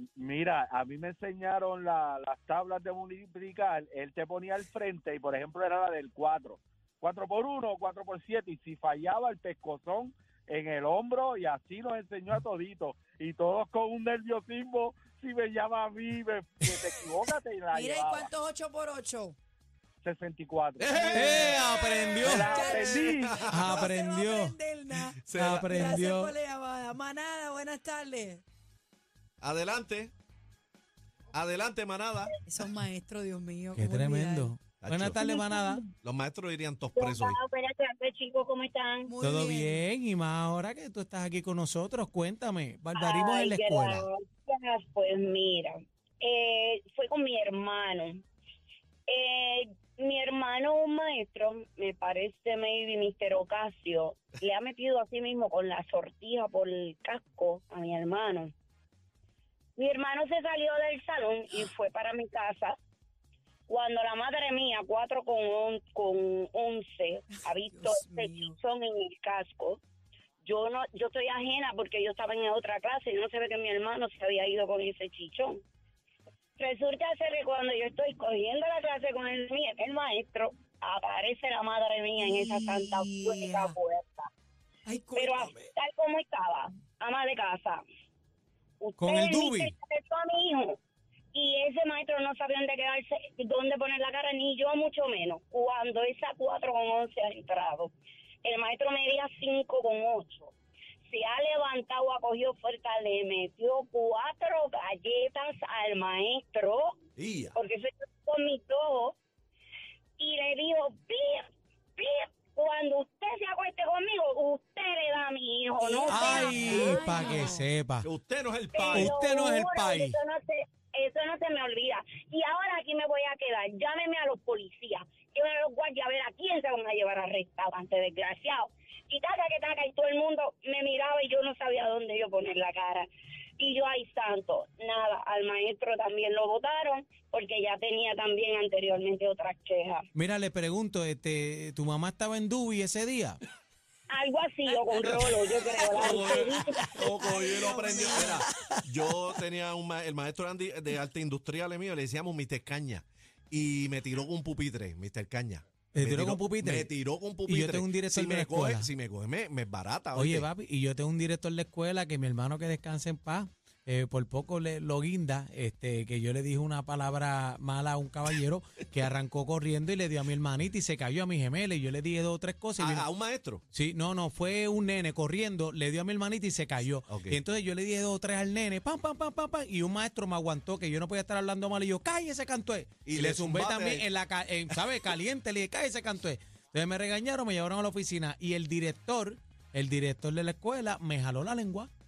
Mira, a mí me enseñaron la- las tablas de multiplicar. Él te ponía al frente y, por ejemplo, era la del 4. 4 por 1, 4 por 7. Y si fallaba el pescozón en el hombro, y así nos enseñó a toditos. Y todos con un nerviosismo. Si me llama a mí, me, que te equivocas, te la Mira, ¿y llevaba. cuántos 8 por 8? 64. ¡Eh! Aprendió. Me la aprendí. Ah, Aprendió. Se la- Aprendió. Gracias Aprendió. por la llamada. Manada, buenas tardes. Ah, Adelante. Adelante, manada. Esos maestros, Dios mío. Qué cómo olvidar. tremendo. Tacho. Buenas tardes, manada. Los maestros irían todos presos hoy. Buenas tardes, chicos, ¿cómo están? Muy Todo bien. y más ahora que tú estás aquí con nosotros, cuéntame, barbarismos en la Ay, escuela. gracias. Pues mira, eh, fue con mi hermano. Eh, mi hermano, un maestro, me parece maybe Mr. Ocasio, le ha metido así mismo con la sortija por el casco a mi hermano. Mi hermano se salió del salón y fue para mi casa. Cuando la madre mía, 4 con, on- con 11, ha visto Dios este mío. son en el casco, yo no yo estoy ajena porque yo estaba en otra clase y no se ve que mi hermano se había ido con ese chichón. Resulta ser que cuando yo estoy cogiendo la clase con el, mi- el maestro, aparece la madre mía en esa santa Yeah. puerta. puerta. Ay, Pero así, cuéntame. tal como estaba, ama de casa. Usted Con el es dubi. que interceptó a mi hijo. Y ese maestro no sabía dónde quedarse, dónde poner la cara, ni yo mucho menos. Cuando esa 4 con 11 ha entrado, el maestro medía 5 con 8. Se ha levantado, ha cogido fuerza, le metió cuatro galletas al maestro Ia. porque eso yo con mis dos, y le dijo, pip, pip, cuando usted se acueste conmigo, usted le da a mi hijo, no sea Ay, Ay, para no. que sepa. Usted no es el te padre. lo Usted no es el juro, país. Eso no, se, eso no se me olvida. Y ahora aquí me voy a quedar. Llámeme a los policías, llámeme a los guardias a ver a quién se van a llevar arrestado ante desgraciado. Y taca que taca, y todo el mundo me miraba y yo no sabía dónde yo poner la cara. Y yo, ay santo, nada, al maestro también lo votaron porque ya tenía también anteriormente otras quejas. Mira, le pregunto, este, ¿tu mamá estaba en Dubi ese día? Algo así, o con Ah, Rolo, yo creo. la arteritis. Loco, yo lo aprendí. Mira, yo tenía un ma- el maestro Andy eh, de arte industrial mío, le decíamos Mr. Caña. Y me tiró con un pupitre, Mr. Caña. ¿Te Me tiró con pupitre? Me tiró con yo pupitre. tengo un si director de me la coge, escuela. Si me coge, me, me es barata. Oye, ¿oíste? papi, y yo tengo un director de escuela que mi hermano que descanse en paz. eh, por poco le- lo guinda, este, que yo le dije una palabra mala a un caballero que arrancó corriendo y le dio a mi hermanita y se cayó a mi gemela y yo le dije dos o tres cosas. y A, vino- a un maestro. Sí, no, no, fue un nene corriendo, le dio a mi hermanita y se cayó. Ok. Y entonces yo le dije dos o tres al nene, pam, pam, pam, pam, pam, y un maestro me aguantó que yo no podía estar hablando mal y yo, cállese cantué. Y Y, le le zumbé zumbaste también ahí. en la, ca- en, ¿sabes? Caliente, le dije, cállese cantué. Entonces me regañaron, me llevaron a la oficina y el director, el director de la escuela me jaló la lengua.